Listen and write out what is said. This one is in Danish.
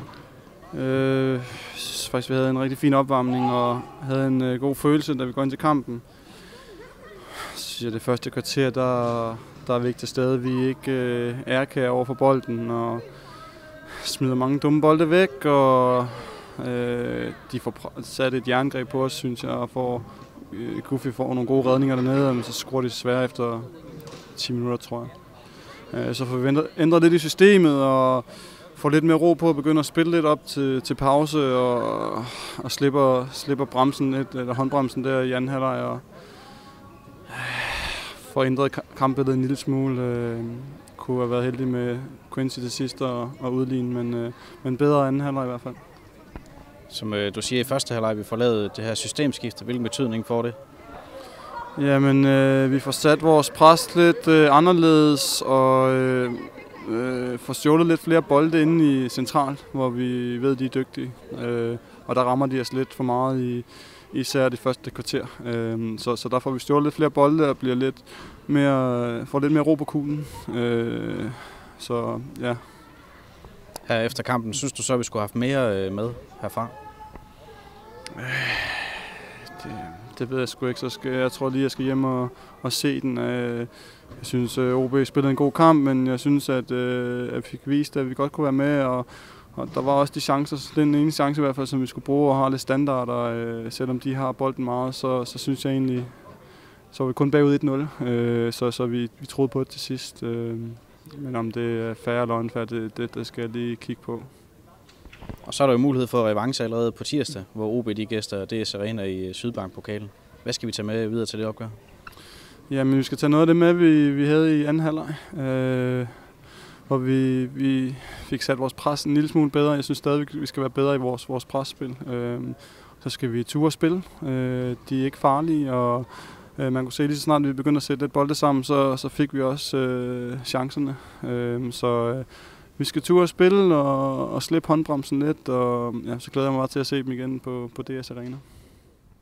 Øh, jeg synes faktisk, vi havde en rigtig fin opvarmning og havde en øh, god følelse, da vi går ind til kampen. Så synes jeg, det første kvarter, der, der er vi ikke til stede. Vi er ikke øh, ærkære over for bolden og smider mange dumme bolde væk. Og øh, de får pr- sat et jerngreb på os, synes jeg, og får, øh, Goofy får nogle gode redninger dernede, men så skruer de desværre efter 10 minutter, tror jeg. Øh, så får vi ændret, ændret lidt i systemet, og får lidt mere ro på at begynde at spille lidt op til, til pause og, og slipper, slipper bremsen lidt, eller håndbremsen der i anden halvleg og øh, får ændret kampbilledet en lille smule. Øh, kunne have været heldig med Quincy til sidst og, og udligne, men, øh, men bedre anden halvleg i hvert fald. Som øh, du siger i første halvleg, vi får lavet det her systemskifte. Hvilken betydning får det? Jamen, øh, vi får sat vores pres lidt øh, anderledes og øh, øh, får stjålet lidt flere bolde inde i central, hvor vi ved, de er dygtige. Øh, og der rammer de os lidt for meget i især det første kvarter. Øh, så, så der får vi stjålet lidt flere bolde og bliver lidt mere, får lidt mere ro på kuglen. Øh, så ja, Her efter kampen, synes du så, at vi skulle have haft mere øh, med herfra? det, det ved jeg sgu ikke. Så skal, jeg tror lige, jeg skal hjem og, og se den. Øh, jeg synes, øh, OB spillede en god kamp, men jeg synes, at, øh, at vi fik vist, at vi godt kunne være med. Og, og der var også de chancer, den ene chance i hvert fald, som vi skulle bruge og har lidt standarder. Øh, selvom de har bolden meget, så, så synes jeg egentlig, så var vi kun bagud 1-0. Øh, så så vi, vi troede på det til sidst. Øh, men om det er færre eller unfair, det, det, det skal jeg lige kigge på. Og så er der jo mulighed for revanche allerede på tirsdag, hvor OB de gæster DS Arena i øh, Sydbank-pokalen. Hvad skal vi tage med videre til det opgør? Jamen, vi skal tage noget af det med, vi, vi havde i anden halvleg. Øh, hvor vi, vi fik sat vores pres en lille smule bedre. Jeg synes stadig, vi skal være bedre i vores, vores presspil. Øh, så skal vi ture spille. Øh, de er ikke farlige, og øh, man kunne se lige så snart, vi begyndte at sætte lidt bolde sammen, så, så fik vi også øh, chancerne. Øh, så øh, vi skal turde spille og, og slippe håndbremsen lidt, og ja, så glæder jeg mig meget til at se dem igen på, på DS Arena.